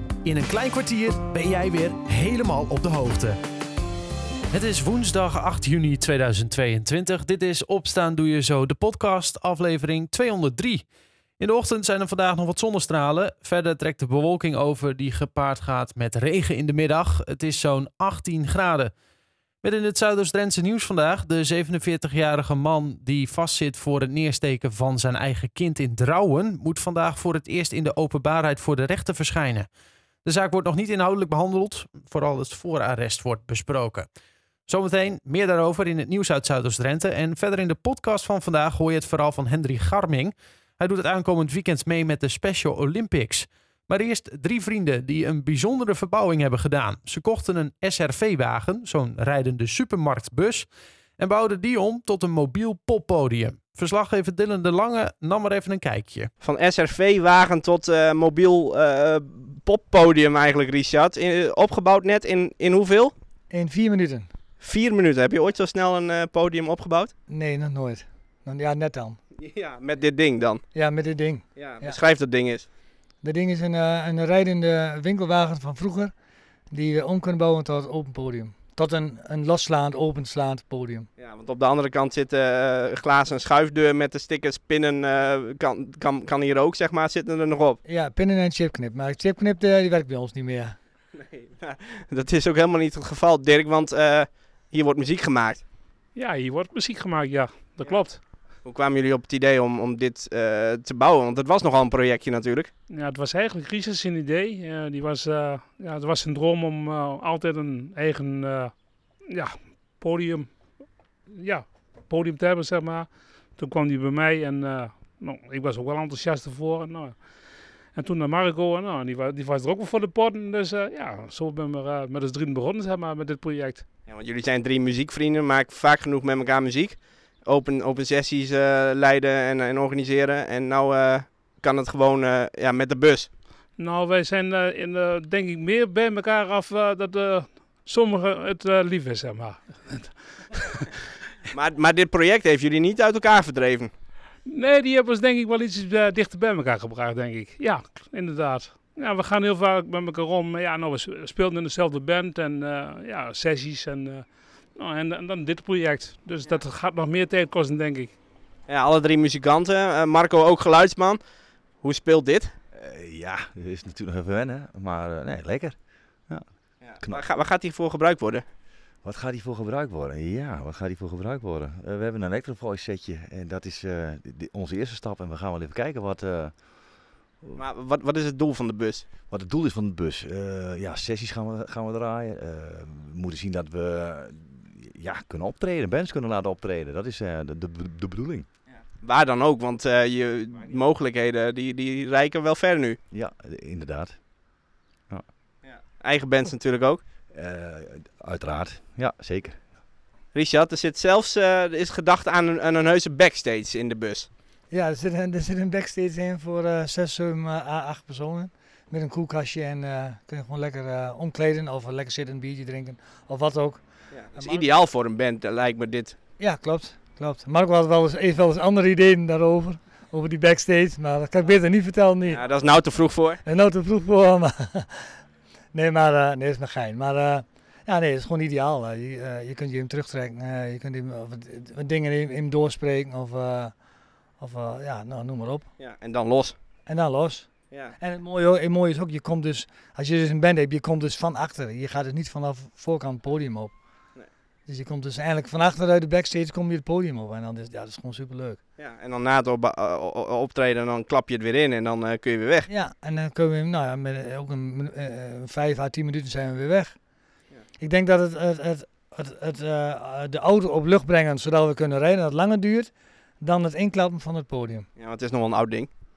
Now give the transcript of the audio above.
In een klein kwartier ben jij weer helemaal op de hoogte. Het is woensdag 8 juni 2022. Dit is Opstaan Doe Je Zo, de podcast, aflevering 203. In de ochtend zijn er vandaag nog wat zonnestralen. Verder trekt de bewolking over die gepaard gaat met regen in de middag. Het is zo'n 18 graden. Met in het Zuidoost-Drentse nieuws vandaag de 47-jarige man die vastzit voor het neersteken van zijn eigen kind in Drouwen, moet vandaag voor het eerst in de openbaarheid voor de rechter verschijnen. De zaak wordt nog niet inhoudelijk behandeld, vooral het voorarrest wordt besproken. Zometeen meer daarover in het nieuws uit Zuidoost-Drenthe. En verder in de podcast van vandaag hoor je het verhaal van Hendrik Garming. Hij doet het aankomend weekend mee met de Special Olympics. Maar eerst drie vrienden die een bijzondere verbouwing hebben gedaan. Ze kochten een SRV-wagen, zo'n rijdende supermarktbus, en bouwden die om tot een mobiel poppodium. Verslaggever Dylan de Lange nam er even een kijkje. Van SRV-wagen tot uh, mobiel uh, poppodium eigenlijk, Richard. In, opgebouwd net in, in hoeveel? In vier minuten. Vier minuten. Heb je ooit zo snel een uh, podium opgebouwd? Nee, nog nooit. Ja, net dan. Ja, met dit ding dan? Ja, met dit ding. Ja, beschrijf dat ding eens. Dat ding is een, uh, een rijdende winkelwagen van vroeger, die we om kunnen bouwen tot open podium. Tot een, een losslaand, openslaand podium. Ja, want op de andere kant zit uh, glazen schuifdeur met de stickers, pinnen, uh, kan, kan, kan hier ook, zeg maar, zitten er nog op. Ja, pinnen en chipknip. Maar chipknip die werkt bij ons niet meer. Nee, dat is ook helemaal niet het geval, Dirk, want hier wordt muziek gemaakt. Ja, hier wordt muziek gemaakt, ja. Dat ja. klopt. Hoe kwamen jullie op het idee om, om dit uh, te bouwen? Want het was nogal een projectje natuurlijk. Ja, het was eigenlijk Richard zijn idee. Uh, die was, uh, ja, het was zijn droom om altijd een eigen ja, podium, ja, podium te hebben, zeg maar. Toen kwam hij bij mij en nou, ik was ook wel enthousiast ervoor. En, nou, en toen naar Marco, en, nou, die, die was er ook wel voor de potten. Dus ja, zo ben we met ons drieën begonnen, zeg maar, met dit project. Ja, want jullie zijn drie muziekvrienden, maken vaak genoeg met elkaar muziek open, open sessies uh, leiden en, en, organiseren. En nou uh, kan het gewoon uh, ja, met de bus. Nou, wij zijn in, denk ik meer bij elkaar af dat sommigen het lief is, zeg maar. maar. Maar dit project heeft jullie niet uit elkaar verdreven? Nee, die hebben ons denk ik wel iets dichter bij elkaar gebracht, denk ik. Ja, inderdaad. Ja, we gaan heel vaak met elkaar om. Ja, nou, we speelden in dezelfde band en ja, sessies en... Nou, en, en, dan dit project. Dus ja. dat gaat nog meer tijd kosten, denk ik. Ja, alle drie muzikanten. Uh, Marco ook geluidsman. Hoe speelt dit? Uh, ja, dat is natuurlijk even wennen. Maar uh, nee, lekker. Ja. ja. Waar, ga, waar, gaat die voor gebruikt worden? Wat gaat die voor gebruikt worden? Ja, wat gaat die voor gebruikt worden? we hebben een Electrovoice setje. En dat is die, onze eerste stap. En we gaan wel even kijken wat... maar wat, wat is het doel van de bus? Wat het doel is van de bus? ja, sessies gaan we, gaan we draaien. we moeten zien dat we ja, kunnen optreden, bands kunnen laten optreden. Dat is uh, de, de, de, bedoeling. Ja. Waar dan ook, want uh, je mogelijkheden die, die reiken wel ver nu. Ja, inderdaad. Ja. ja. Eigen bands natuurlijk ook. Uh, uiteraard, ja, zeker. Richard, er zit zelfs er is gedacht aan een, aan een heuse backstage in de bus. Ja, er zit een, er zit een backstage in voor uh, 6, 7, 8 personen. Met een koelkastje en kun je gewoon lekker omkleden of lekker zitten, een biertje drinken of wat ook. Ja, dat is ideaal voor een band, lijkt me dit. Ja, klopt. klopt. Marco had wel eens, heeft wel eens andere ideeën daarover. Over die backstage, maar dat kan ik beter niet vertellen. Niet. Ja, dat is nou te vroeg voor. En nou te vroeg voor, maar... nee, maar uh, nee, dat is maar gein. Maar uh, ja, nee, dat is gewoon ideaal. Uh, je, je kunt je hem terugtrekken, je kunt hem, of, dingen in hem doorspreken of, of ja, nou, noem maar op. Ja, en dan los. En dan los. Ja. En het mooie, het mooie is ook, je komt dus, als je dus een band hebt, je komt dus van achter. Je gaat dus niet vanaf voorkant het podium op. Dus je komt dus eigenlijk van achteruit de backstage kom je het podium op. En dan is ja, dat is gewoon superleuk. Ja, en dan na het op, uh, optreden dan klap je het weer in en dan uh, kun je weer weg. Ja, en dan kunnen we nou ja, met ook een uh, vijf à tien minuten zijn we weer weg. Ja. Ik denk dat het, het, het, het, het de auto op lucht brengen zodat we kunnen rijden, dat langer duurt dan het inklappen van het podium. Ja, want het is nog wel een oud ding.